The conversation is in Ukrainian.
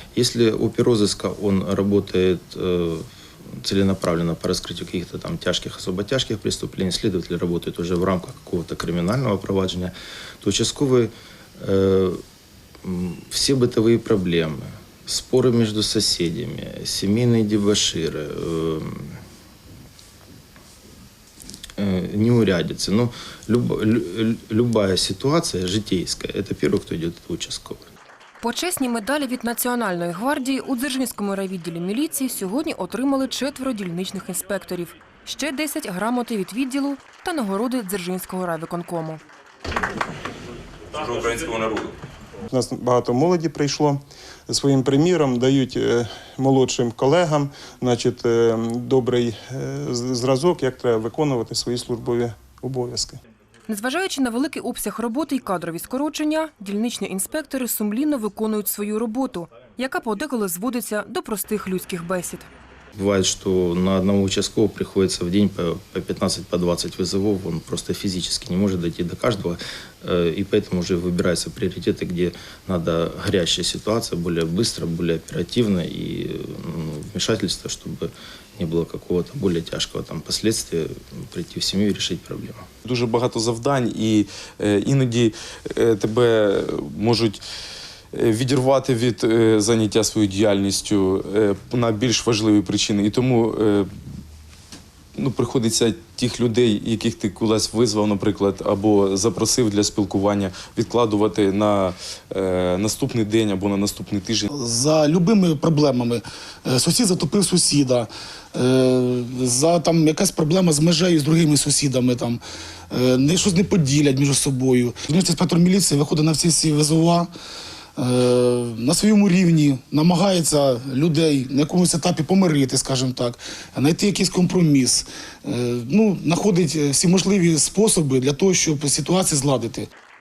Если оперозыска он работает э, целенаправленно по раскрытию каких-то там тяжких, особо тяжких преступлений, следователь работает уже в рамках какого-то криминального проваджения, то участковый э, все бытовые проблемы, споры между соседями, семейные дебаширы, э, неурядицы. Но люб, лю, любая ситуация житейская, это первый, кто идет участковый. Почесні медалі від Національної гвардії у Дзержинському райвідділі міліції сьогодні отримали четверо дільничних інспекторів. Ще 10 грамоти від відділу та нагороди Дзержинського райвиконкому. Служу українському народу. У нас багато молоді прийшло своїм приміром, дають е, молодшим колегам значить, е, добрий е, зразок, як треба виконувати свої службові обов'язки. Незважаючи на великий обсяг роботи і кадрові скорочення, дільничні інспектори сумлінно виконують свою роботу, яка подеколи зводиться до простих людських бесід. Бывает, что на одного участкового приходится в день по 15-20 по вызовов, он просто физически не может дойти до каждого, э, и поэтому уже выбираются приоритеты, где надо горящая ситуация, более быстро, более оперативно и ну, вмешательство, чтобы не було какого-то более тяжкого там последствия прийти в сім'ю і решить проблему. Дуже багато завдань, і е, іноді е, тебе можуть відірвати від е, заняття своєю діяльністю е, на більш важливі причини. І тому е, ну, приходиться тих людей, яких ти колись визвав, наприклад, або запросив для спілкування, відкладувати на е, наступний день або на наступний тиждень. за любими проблемами. Е, Сусід затопив сусіда, е, за там якась проблема з межею з другими сусідами, там е, не щось не поділять між собою. Інспектор міліції виходить на всі ці визова. Е, На своєму рівні намагається людей на якомусь етапі помирити, скажімо так, знайти якийсь компроміс. Е, Ну, знаходить всі можливі способи для того, щоб ситуацію зладити.